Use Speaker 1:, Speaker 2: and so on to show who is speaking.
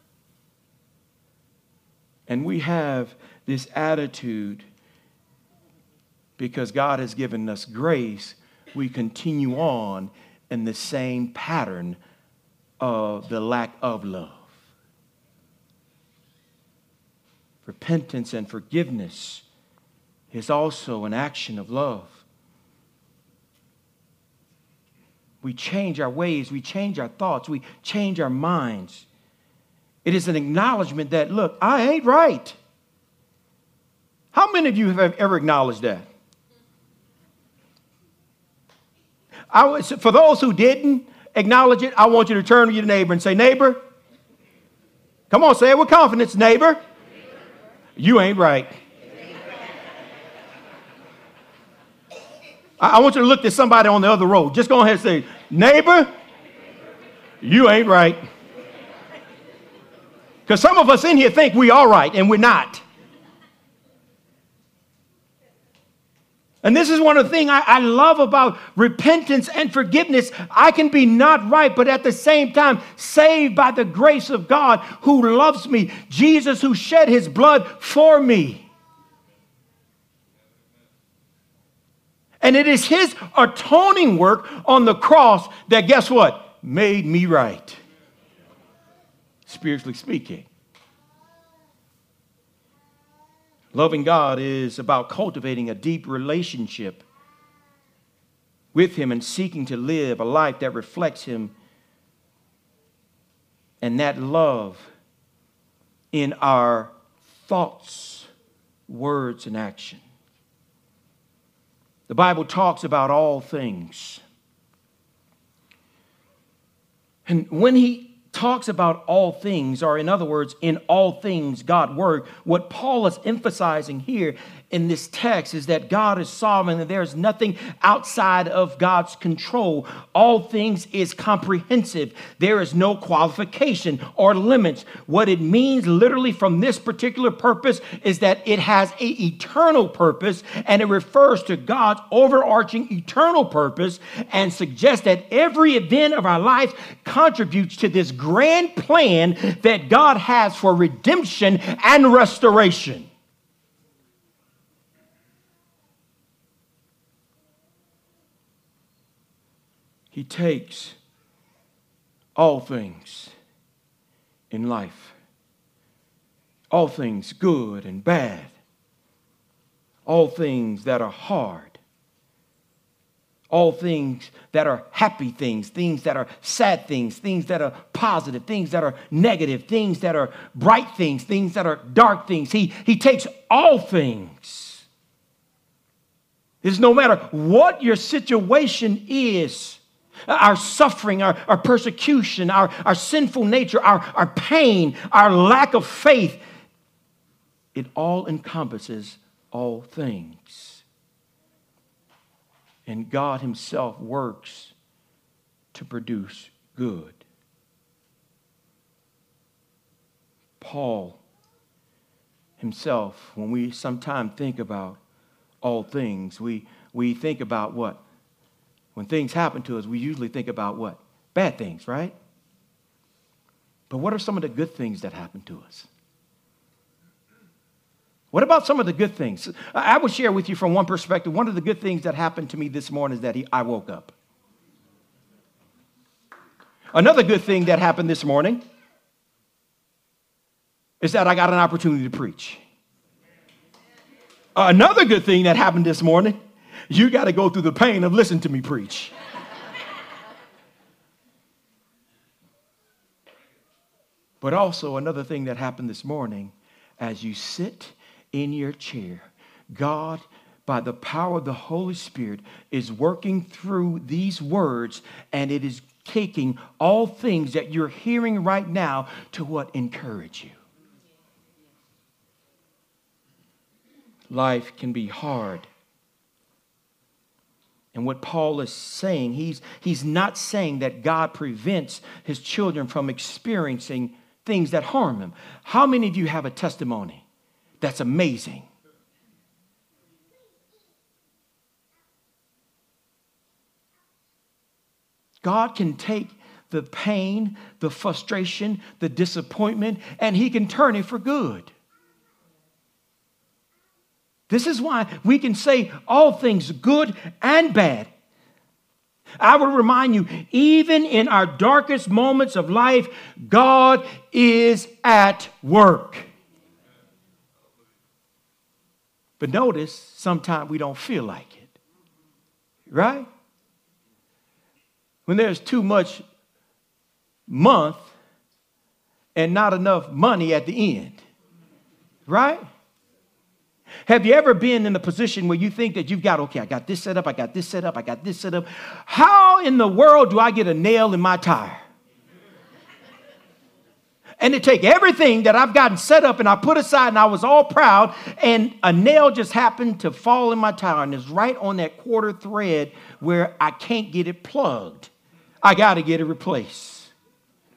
Speaker 1: And we have this attitude because God has given us grace, we continue on in the same pattern of the lack of love. Repentance and forgiveness is also an action of love. We change our ways, we change our thoughts, we change our minds. It is an acknowledgement that, look, I ain't right. How many of you have ever acknowledged that? I was, for those who didn't acknowledge it, I want you to turn to your neighbor and say, Neighbor, come on, say it with confidence, neighbor, you ain't right. I want you to look at somebody on the other road. Just go ahead and say, Neighbor, you ain't right. Because some of us in here think we are right and we're not. And this is one of the things I, I, love about repentance and forgiveness. I can be not right, but at the same time, saved by the grace of God who loves me, Jesus who shed his blood for me. And it is his atoning work on the cross that, guess what? Made me right spiritually speaking. Loving God is about cultivating a deep relationship with Him and seeking to live a life that reflects Him and that love in our thoughts, words, and action. The Bible talks about all things. And when he talks about all things, or in other words, in all things, God word. What Paul is emphasizing here in this text is that God is sovereign and there's nothing outside of God's control. All things is comprehensive. There is no qualification or limits. What it means literally from this particular purpose is that it has a eternal purpose and it refers to God's overarching eternal purpose and suggests that every event of our life contributes to this grand plan that God has for redemption and restoration. He takes all things in life, all things good and bad, all things that are hard all things that are happy things, things that are sad things, things that are positive, things that are negative, things that are bright things, things that are dark things. He, he takes all things. It's no matter what your situation is, our suffering, our, our persecution, our, our sinful nature, our, our pain, our lack of faith, it all encompasses all things and God Himself works to produce good. Paul himself, when we sometimes think about all things, we, we think about what? When things happen to us, we usually think about what? Bad things, right? But what are some of the good things that happen to us? What about some of the good things? I will share with you from one perspective. One of the good things that happened to me this morning is that he, I woke up. Another good thing that happened this morning is that I got an opportunity to preach. Another good thing that happened this morning, you got to go through the pain of listening to me preach. but also, another thing that happened this morning, as you sit in your chair. God, by the power of the Holy Spirit, is working through these words, and it is taking all things that you're hearing right now to what encourage you. Life can be hard. And what Paul is saying, he's, he's not saying that God prevents his children from experiencing things that harm them. How many of you have a testimony? That's amazing. God can take the pain, the frustration, the disappointment, and He can turn it for good. This is why we can say all things good and bad. I will remind you, even in our darkest moments of life, God is at work. But notice, sometimes we don't feel like it. Right? When there's too much month and not enough money at the end. Right? Have you ever been in a position where you think that you've got, okay, I got this set up, I got this set up, I got this set up. How in the world do I get a nail in my tire? and to take everything that I've gotten set up and I put aside and I was all proud, and a nail just happened to fall in my tire and it's right on that quarter thread where I can't get it plugged. I got to get it replaced.